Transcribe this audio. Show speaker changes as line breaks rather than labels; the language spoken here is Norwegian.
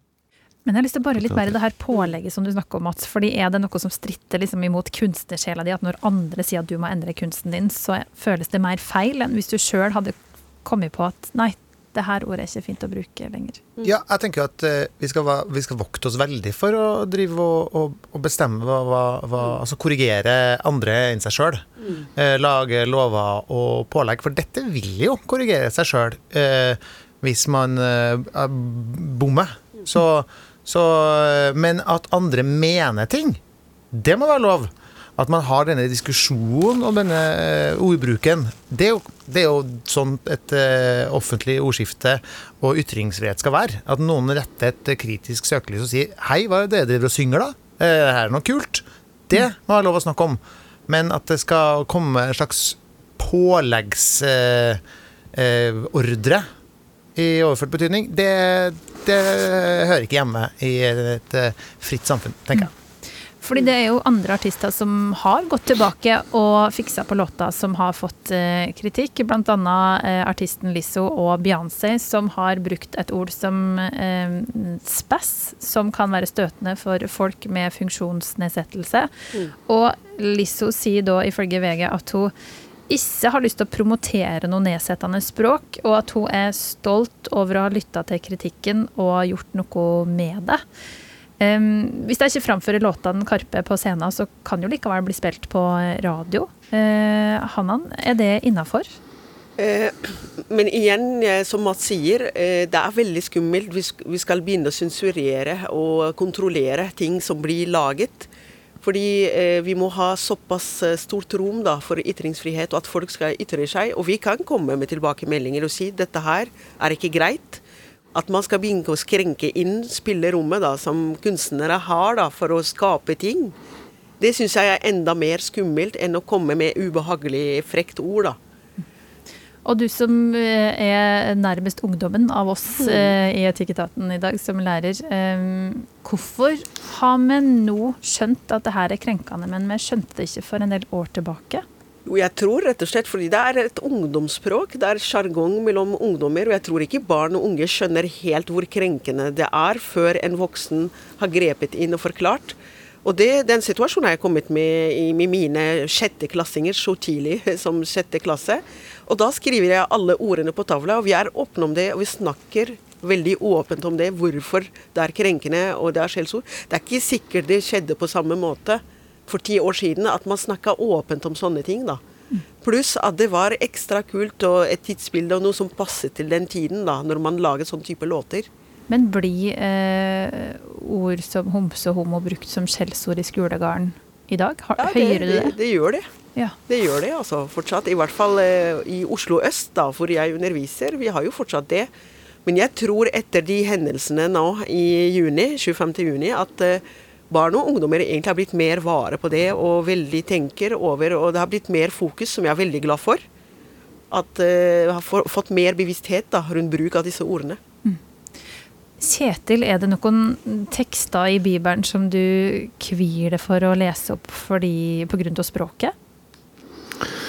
Men jeg har lyst til å bare litt mer i det her pålegget som du snakker om, Mats. Fordi er det noe som stritter liksom imot kunstnersjela di, at når andre sier at du må endre kunsten din, så føles det mer feil enn hvis du sjøl hadde kommet på at nei, det her ordet er ikke fint å bruke lenger.
Ja, jeg tenker at uh, vi, skal, vi skal vokte oss veldig for å drive og, og, og bestemme hva, hva, hva Altså korrigere andre enn seg sjøl. Eh, lage lover og pålegg. For dette vil jo korrigere seg sjøl uh, hvis man eh, er bommer. Så, så eh, Men at andre mener ting, det må være lov. At man har denne diskusjonen og denne eh, ordbruken. Det er jo, det er jo sånn et eh, offentlig ordskifte og ytringsfrihet skal være. At noen retter et eh, kritisk søkelys og sier 'hei, hva er det dere driver og synger, da?' Det her er noe kult. Det må være lov å snakke om. Men at det skal komme en slags påleggsordre eh, i overført betydning, det, det hører ikke hjemme i et fritt samfunn, tenker jeg.
Fordi det er jo andre artister som har gått tilbake og fiksa på låta som har fått eh, kritikk. Blant annet eh, artisten Lizzo og Beyoncé, som har brukt et ord som eh, spass, som kan være støtende for folk med funksjonsnedsettelse. Og Lizzo sier da ifølge VG at hun ikke har lyst til å promotere noe nedsettende språk, og at hun er stolt over å ha lytta til kritikken og gjort noe med det. Um, hvis jeg ikke framfører låtene Karpe på scenen, så kan jo likevel bli spilt på radio. Uh, Hanan, er det innafor?
Eh, men igjen, eh, som Mats sier, eh, det er veldig skummelt hvis vi skal begynne å sensurere og kontrollere ting som blir laget. Fordi eh, vi må ha såpass eh, stort rom da, for ytringsfrihet, og at folk skal ytre seg. Og vi kan komme med tilbakemeldinger og si dette her er ikke greit. At man skal begynne å skrenke inn spillerommet da, som kunstnere har da, for å skape ting. Det syns jeg er enda mer skummelt enn å komme med ubehagelig frekt ord. da.
Og du som eh, er nærmest ungdommen av oss eh, i Etikketaten i dag, som lærer. eh, hvorfor har vi nå skjønt at det her er krenkende, men vi skjønte det ikke for en del år tilbake?
Jo, jeg tror rett og slett fordi det er et ungdomsspråk. Det er sjargong mellom ungdommer. Og jeg tror ikke barn og unge skjønner helt hvor krenkende det er før en voksen har grepet inn og forklart. Og det, den situasjonen har jeg kommet med i med mine sjetteklassinger så tidlig som sjette klasse. Og da skriver jeg alle ordene på tavla, og vi er åpne om det, og vi snakker veldig åpent om det, hvorfor det er krenkende og det er skjellsord. Det er ikke sikkert det skjedde på samme måte for ti år siden, at man snakka åpent om sånne ting. da. Pluss at det var ekstra kult og et tidsbilde og noe som passet til den tiden, da, når man laget sånn type låter.
Men blir eh, ord som homse og homo brukt som skjellsord i skolegården i dag? Har,
Ja,
hører du det?
Det, det gjør det.
Ja.
Det gjør det, altså. Fortsatt. I hvert fall eh, i Oslo øst, da, hvor jeg underviser. Vi har jo fortsatt det. Men jeg tror etter de hendelsene nå i juni, 25. juni, at eh, barn og ungdommer egentlig har blitt mer vare på det og veldig tenker over, og det har blitt mer fokus, som jeg er veldig glad for. At eh, har fått mer bevissthet da, rundt bruk av disse ordene.
Kjetil, er det noen tekster i Bibelen som du kvier deg for å lese opp fordi, på grunn av språket?